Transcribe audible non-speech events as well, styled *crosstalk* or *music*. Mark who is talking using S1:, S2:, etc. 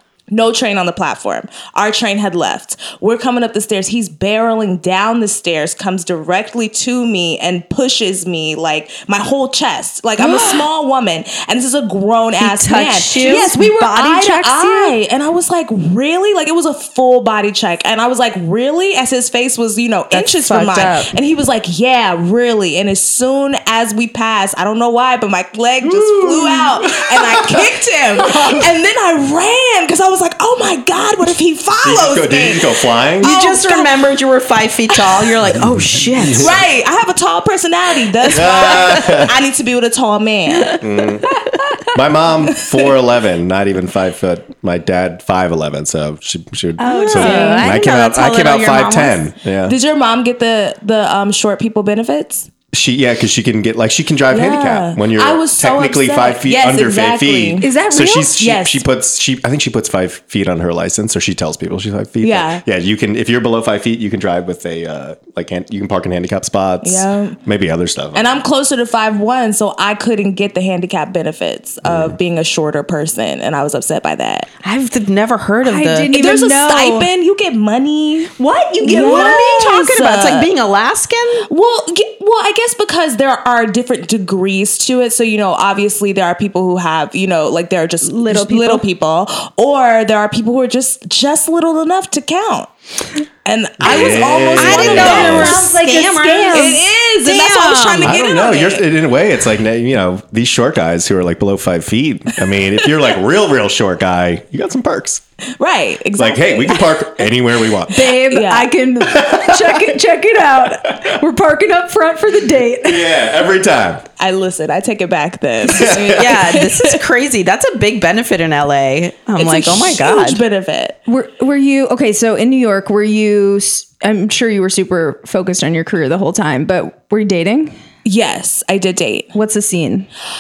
S1: No train on the platform. Our train had left. We're coming up the stairs. He's barreling down the stairs, comes directly to me and pushes me like my whole chest. Like
S2: *gasps*
S1: I'm a small woman, and this is a grown ass man.
S2: touched you?
S1: Yes, we were
S2: Body
S1: eye to
S2: checks you?
S1: eye, and I was like, really? Like it was a full body check, and I was like, really? As his face was, you know, inches from
S2: fucked
S1: mine,
S2: up.
S1: and he was like, yeah, really. And as soon as we passed, I don't know why, but my leg just flew out and
S2: *laughs*
S1: I kicked him. and then I ran because I was like, oh my God, what if he
S3: Did you
S1: follows
S3: go,
S1: me?
S3: did you go flying?
S2: You
S1: Oh,
S2: just
S1: God.
S2: remembered you were five feet tall. You're like, oh shit.
S1: Right. I have a tall personality. That's why I need to be with a tall man.
S3: My mom, 4'11, not even 5 foot. My dad, 5'11. So she, she would. Oh, so
S2: I
S3: I,
S2: didn't
S3: came
S2: know
S3: out,
S2: that's how
S3: I came
S2: little
S3: out
S2: your mom was.
S3: 5'10. Yeah.
S1: Did your mom get the the um, short people benefits?
S3: She yeah, because she can get like she can drive handicap when you're
S1: I was so
S3: technically
S1: upset.
S3: five feet
S1: Yes,
S3: under
S1: exactly.
S3: five feet.
S4: Is that
S3: so
S4: real?
S3: She's, she,
S1: Yes.
S3: she puts she I think she puts five feet on her license, or she tells people she's five feet. but
S1: Yeah.
S3: yeah. You can if you're below five feet, you can drive with a uh, like hand, you can park in handicap spots.
S1: Yeah.
S3: maybe other stuff.
S1: And I'm closer to five one, so I couldn't get the handicap benefits of being a shorter person, and I was upset by that.
S2: I've never heard of
S4: I
S2: the.
S4: didn't even
S1: There's a
S4: know.
S1: stipend, you get money.
S2: What you
S1: get-
S2: What are you
S1: Yes. Uh,
S2: talking about? It's like being Alaskan.
S1: Well, ge- well, I guess because there are different degrees to it. So you know, obviously there are people who have you know, like there are just little
S4: people.
S1: little people, or there are people who are just just little enough to count. And I was
S3: Yeah.
S1: almost.
S3: I
S1: one
S3: didn't
S1: of
S3: know
S1: those.
S3: there were
S4: Sounds like a
S2: scammers.
S4: scam.
S1: It is, and that's why I was trying to
S3: I
S1: get
S3: don't
S1: in
S3: know.
S1: on
S3: You're
S1: it.
S3: in a way, it's like you know these short guys who are like below five feet. I mean, if
S1: *laughs*
S3: you're like real, real short guy, you got some perks.
S1: right. Exactly.
S3: Like, hey, we can park anywhere
S1: *laughs*
S3: we want.
S4: Babe,
S1: Yeah.
S4: I *laughs* can check it check it out. We're parking up front for the date.
S3: Yeah, every time.
S1: I listen. I take it back. Then
S2: *laughs* yeah, this is
S1: *laughs*
S2: crazy. That's a big benefit in LA. I'm
S1: It's
S2: like,
S1: a
S2: oh my
S1: huge
S2: god.
S1: benefit.
S4: Were were you okay? So in New York, were you? s- I'm sure you were super focused on your career the whole time, but were you dating?
S1: Yes, I did date.
S4: What's the scene?